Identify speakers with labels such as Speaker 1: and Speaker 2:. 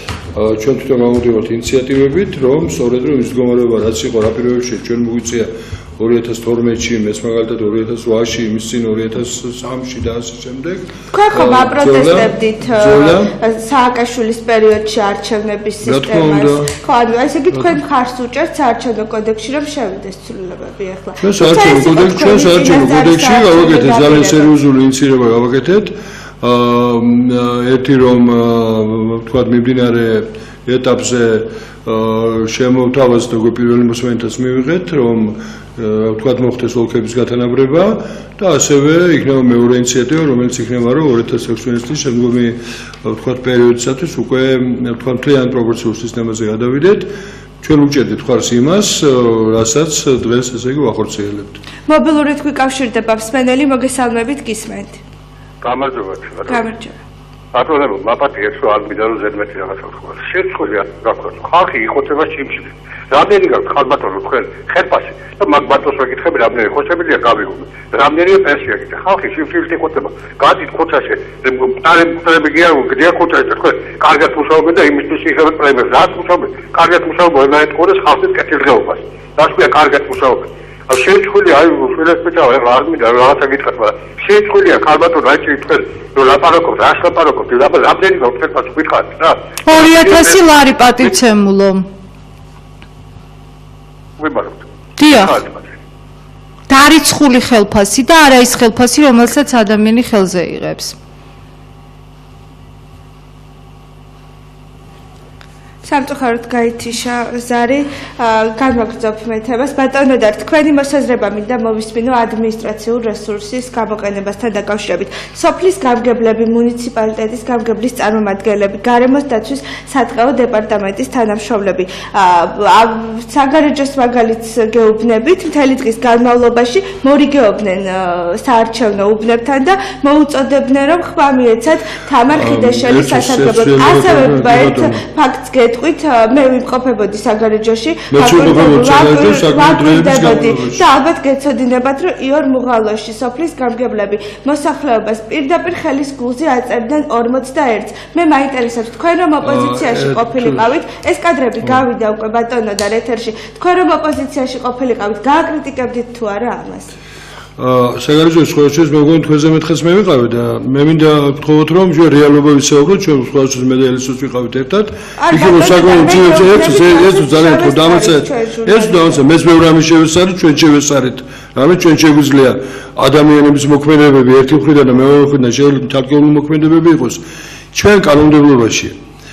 Speaker 1: ჩვენ თვითონ გამოდივართ ინიციატივებით რომ სწორედ რომ ის მდგომარეობა რაც იყო რა პირობებში ჩვენ მოგვიწია 2012-ში, მეც მაგალითად 2008-ში, იმის წინ 2003-ში და ასე შემდეგ.
Speaker 2: თქვენ ხომ აპროტესტებდით სააკაშვილის პერიოდში არჩევნების სისტემას? ხო, ანუ ესე იგი თქვენ ხარს უჭერთ საარჩევნო კოდექსში რომ შევიდეს ცვლილებები ახლა.
Speaker 1: ჩვენ საარჩევნო კოდექსში, ჩვენ საარჩევნო კოდექსში გავაკეთეთ ძალიან სერიოზული ინიციირება გავაკეთეთ. ერთი რომ აა, ვთქვათ მიმდინარე ეტაპზე აა, შემოვთავაზეთ როგორ პირველი მოსმენითაც მივიღეთ რომ აა, ვთქვათ მოხდეს ოლქების გათანაბრება და ასევე იქნება მეორე ინიციატივა რომელიც იქნება რომ 2016 წლის შემდგომი აა, ვთქვათ პერიოდისათვის უკვე ვთქვათ მთლიან პროპორციულ სისტემაზე გადავიდეთ ჩვენ უჭერდით ხარს იმას, რასაც დღეს ესე იგი ვახორციელებთ.
Speaker 2: მობილური თქვი კავშირდება მსმენელი მოგესალმებით გისმენთ.
Speaker 3: გამარჯობა
Speaker 2: გამარჯობა.
Speaker 3: ატონებო მაპატიებს რომ არ მიდარო ზედმეტი რაღაცა თქვა. შეწყულია გაქოს. ხალხი იხოცება ჩიმში. რამდენი გაქვს ხალბატონო თქვენ ხელფასი და მაგ ბატონს ვეკითხები რამდენი ხოცებილია გავიგო. რამდენია პენსია გიწე. ხალხი შიფშიფი იხოცება. გადით ხოცაში. მტარე მტარები გია გია ხოცაში თქვენ. კარგად მუშაობენ და იმისთვის იღებენ პრემიას. რაც მუშაობენ. კარგად მუშაობენ ენაეთ ყურეს ხალხის კეთილდღეობას. რაშია კარგად მუშაობენ. ან შეჭხული აი უშვილეს ბიჭა ეხლა არ მინდა რაღაცა გითხრათ მაგრამ შეჭხულია ქალბატონ რაჭი თქვენ რომ ლაპარაკობთ რა ლაპარაკობთ და რამდენი გაქვს თქვენ გითხართ რა
Speaker 4: 2000 ლარი პატივცემულო.
Speaker 3: ვიმაროთ
Speaker 4: დიახ. დარიცხული ხელფასი და არა ის ხელფასი, რომელსაც ადამიანი ხელზე იღებს.
Speaker 2: სამწუხაროდ გაითიშა ზარი განვაგრძობ მეთებას ბატონო და თქვენი მოსაზრება მინდა მოვისმინო ადმინისტრაციულ რესურსის გამოყენებასთან დაკავშირებით. სოფლის გამგებლები მუნიციპალიტეტის გამგებლის წარმომადგენლები გარემოს დაცვის სატყეო დეპარტამენტის თანამშრომლები. საგარეჯოს მაგალითს გეუბნებით მთელი დღის განმავლობაში მორიგეობდნენ საარჩევნო უბნებთან და მოუწოდებდნენ რომ ხმა მიეცათ თამარ ხიდაშელის სასარგებლოდ. ასევე ერთ ფაქტს გეტყვით მე ვიმყოფებოდი საგარეჯოში ვაკვირდებოდი და ალბათ გეცოდინებათ რომ იორ მუღალოში სოფლის გამგებლები მოსახლეობას პირდაპირ ხელის გულზე აწერდნენ 41 მე მაინტერესებს თქვენ რომ ოპოზიციაში ყოფილიყავით ეს კადრები გავიდა უკვე ბატონო და რეთერში. თქვენ რომ ოპოზიციაში ყოფილიყავით გააკრიტიკებდით თუ არა ამას
Speaker 1: აა საგარეჯო სკოლაში მე მგონი თქვენზე მეთხეს მე ვიყავი და მე მინდა გთხოვოთ რომ ჩვენ რეალობა ვიცეობროთ ჩვენ სკოლაში მედალისტებს ვიყავით ერთად. იქ რომ საკუთარ ეს ეს ძალიან თქო დამეცეთ ეს დამეცეთ მე მე რამე შევესარით ჩვენ შევესარით. რამე ჩვენ შეგვიძლია ადამიანების მოქმედებები ერთი მხრიდან და მეორე მხრიდან შეიძლება თალკეული მოქმედებები იყოს. ჩვენ კანონმდებლობაში აა